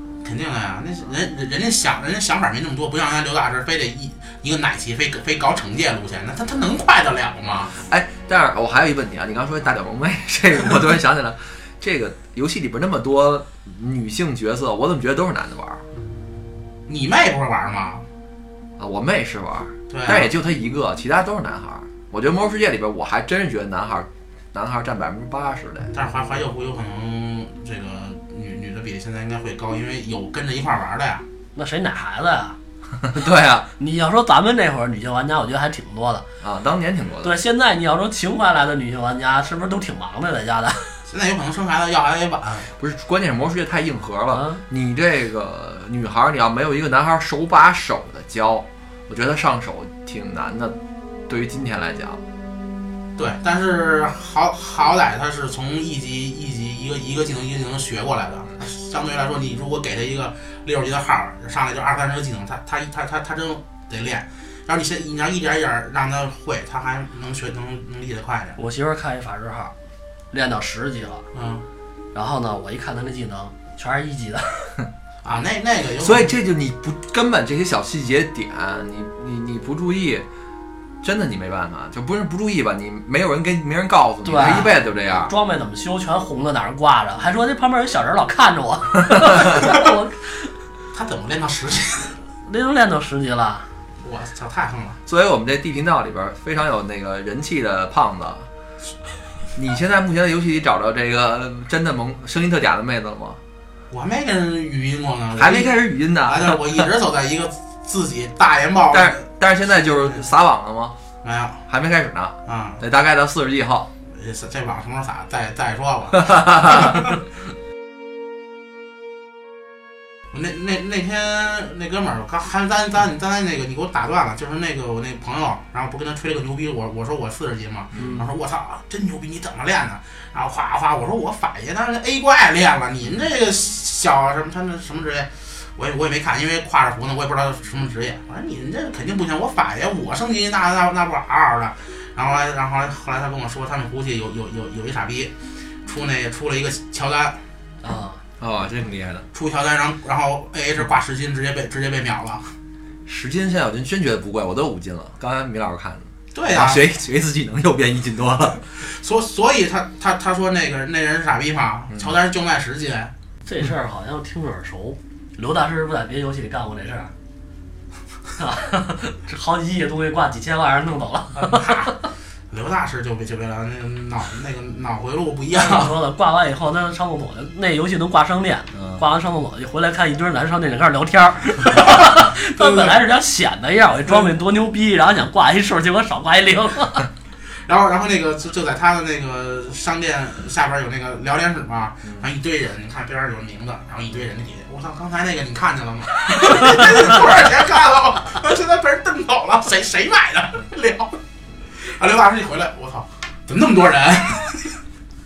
肯定的呀，那是人人人家想人家想法没那么多，不像人家刘大师非得一一个奶骑，非非搞惩戒路线，那他他能快得了吗？哎，但是我还有一问题啊，你刚说大脚萌妹 这个，我突然想起来， 这个游戏里边那么多女性角色，我怎么觉得都是男的玩儿你妹不是玩吗？啊？我妹是玩儿，对啊但也就她一个，其他都是男孩儿。我觉得《魔兽世界》里边，我还真是觉得男孩儿，男孩儿占百分之八十嘞。 但是怀怀旧湖有可能这个女女的比例现在应该会高，因为有跟着一块儿玩的呀。那谁奶孩子呀？对啊，你要说咱们那会儿女性玩家，我觉得还挺多的。啊，当年挺多的。对，现在你要说情怀来的女性玩家，是不是都挺忙的在家的？ 现在有可能生孩子要孩子也晚，不是，关键是《魔兽世界》太硬核了。啊你这个女孩儿，你要没有一个男孩儿手把手的教，我觉得上手挺难的。对于今天来讲，哦对，但是好好歹他是从一级一级一个一个技能一个技能学过来的，相对来说，你如果给他一个六十级的号儿，上来就二三十个技能，他他他他他真得练。然后你先你要一点一点让他会，他还能学能能理解快点。我媳妇儿看一法师号，练到十级了，嗯然后呢，我一看她那技能，全是一级的。啊，那那个有可能所以这就你不根本这些小细节点，你你你不注意，真的你没办法，就不是不注意吧，你没有人跟没人告诉你，对啊他一辈子就这样。装备怎么修，全红的哪儿挂着，还说那旁边有小人老看着我。 我他怎么练到十级？ 那都练到十级了，我操，太横了！作为我们这地频道里边非常有那个人气 的胖子，你现在目前在游戏里找着这个真的萌声音特假的妹子了吗？我还没跟人语音过呢，我还没一开始语音啊，呢，对，我一直走在一个自己大言暴，但是但是现在就是撒网了吗？没有还没开始呢，啊，得大概到四十级以后。这这网什么时候撒？再再说吧。我那那那天那哥们儿，我刚还咱咱咱咱那个你给我打断了，就是那个我那朋友，然后不跟他吹了个牛逼，我我说我四十级嘛，他说我操真牛逼，你怎么练的？然后哗哗，我说我反应，但是 A 怪练了，你们这个小什么他那什么职业？我也我也没看，因为挎着胡呢，我也不知道什么职业。我说你这肯定不行，我反应我升级那那那不嗷嗷的。然后后来，然后后来后来他跟我说，他们服务器有有有有一傻逼，出那出了一个乔丹，啊、哦，这挺厉害的。出乔丹，然后然后 A H 挂十斤，直接被直接被秒了。十斤现在我真真觉得不贵，我都五斤了。刚才米老师看的，啊对呀、学一学一次技能又变一斤多了。啊所所以他他他说那个那人是傻逼嘛，嗯乔丹就卖十斤，这事儿好像听着耳熟。刘大师是不是在别的游戏里干过这事儿？ 这好几亿的东西挂几千万，人弄走 了。刘大师就被就被了，那个脑那个脑回路不一样 像。我说的，挂完以后，那上厕所去，那游戏能挂商店，嗯，挂完上厕所就回来看一堆人在商店里开始聊天儿。 他本来是想显摆一下我这装备多牛逼，然后想挂一数，结果少挂一零。然后然后那个就就在他的那个商店下边有那个聊天室嘛，然后一堆人，你看边上有名字，然后一堆人底下，我操，刚才那个你看见了吗？多少钱看了吗？现在被人瞪走了，谁谁买的？ 聊啊，刘大师一回来，我操，怎么那么多人？